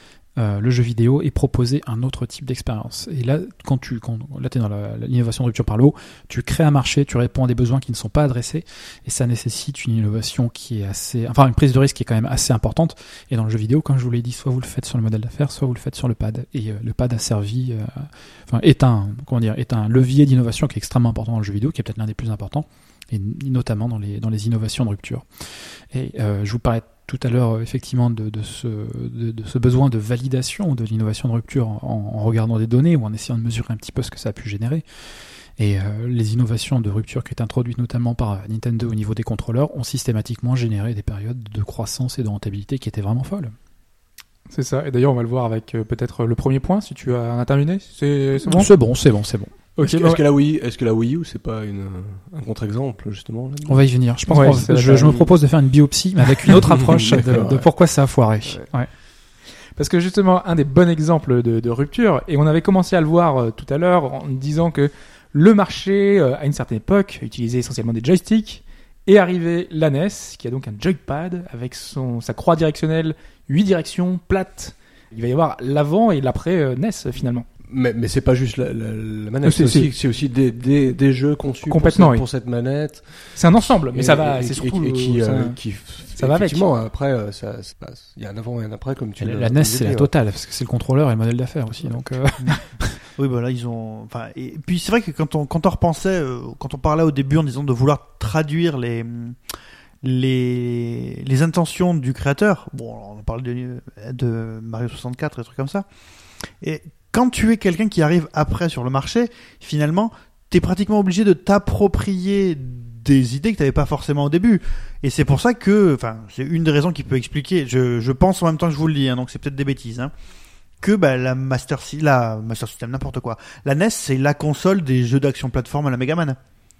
euh, le jeu vidéo et proposer un autre type d'expérience. Et là, quand tu, quand, là, es dans l'innovation de rupture par le haut, tu crées un marché, tu réponds à des besoins qui ne sont pas adressés, et ça nécessite une innovation qui est assez, enfin, une prise de risque qui est quand même assez importante. Et dans le jeu vidéo, comme je vous l'ai dit, soit vous le faites sur le modèle d'affaires, soit vous le faites sur le pad. Et euh, le pad a servi, euh, enfin, est un, comment dire, est un levier d'innovation qui est extrêmement important dans le jeu vidéo, qui est peut-être l'un des plus importants, et notamment dans les, dans les innovations de rupture. Et euh, je vous parlais tout à l'heure euh, effectivement de, de, ce, de, de ce besoin de validation de l'innovation de rupture en, en regardant des données ou en essayant de mesurer un petit peu ce que ça a pu générer. Et euh, les innovations de rupture qui étaient introduites notamment par Nintendo au niveau des contrôleurs ont systématiquement généré des périodes de croissance et de rentabilité qui étaient vraiment folles. C'est ça. Et d'ailleurs, on va le voir avec euh, peut-être le premier point, si tu as terminé. C'est c'est bon? C'est bon, c'est bon, c'est bon. Ok, Est-ce que, bah est-ce que la Wii, est-ce que la Wii U, c'est pas une, un contre-exemple justement On va y venir. Je pense Ouais, me propose de faire une biopsie, mais avec une autre approche de, ouais. pourquoi ça a foiré. Ouais. Parce que justement, un des bons exemples de, de rupture, et on avait commencé à le voir euh, tout à l'heure en disant que le marché, euh, à une certaine époque, utilisait essentiellement des joysticks, est arrivé la NES, qui a donc un joypad avec son, sa croix directionnelle, 8 directions, plate. Il va y avoir l'avant et l'après euh, NES finalement. Mais, mais c'est pas juste la, la, la manette, C'est- aussi, c'est aussi des, des, des jeux conçus pour Complètement, cette, oui. pour cette manette. C'est un ensemble, mais Et- ça va, et- c'est et- surtout et qui, ça- euh, qui ça va avec. effectivement après euh, ça se passe. Il y a un avant et un après comme tu La, l'as- la NES, c'est la totale, parce que c'est le contrôleur et le modèle d'affaires aussi. Donc, euh, Oui, bah là, ils ont. Enfin, et puis c'est vrai que quand on quand on repensait, euh, quand on parlait au début en disant de vouloir traduire les les les intentions du créateur. Bon, on parle de de Mario 64 et des trucs comme ça. Et quand tu es quelqu'un qui arrive après sur le marché, finalement, t'es pratiquement obligé de t'approprier des idées que t'avais pas forcément au début. Et c'est pour ça que, enfin, c'est une des raisons qui peut expliquer. Je, je pense en même temps que je vous le dis, hein, donc c'est peut-être des bêtises. Hein, que bah, la Master, la Master System, n'importe quoi. La NES, c'est la console des jeux d'action plateforme à la Mega Man.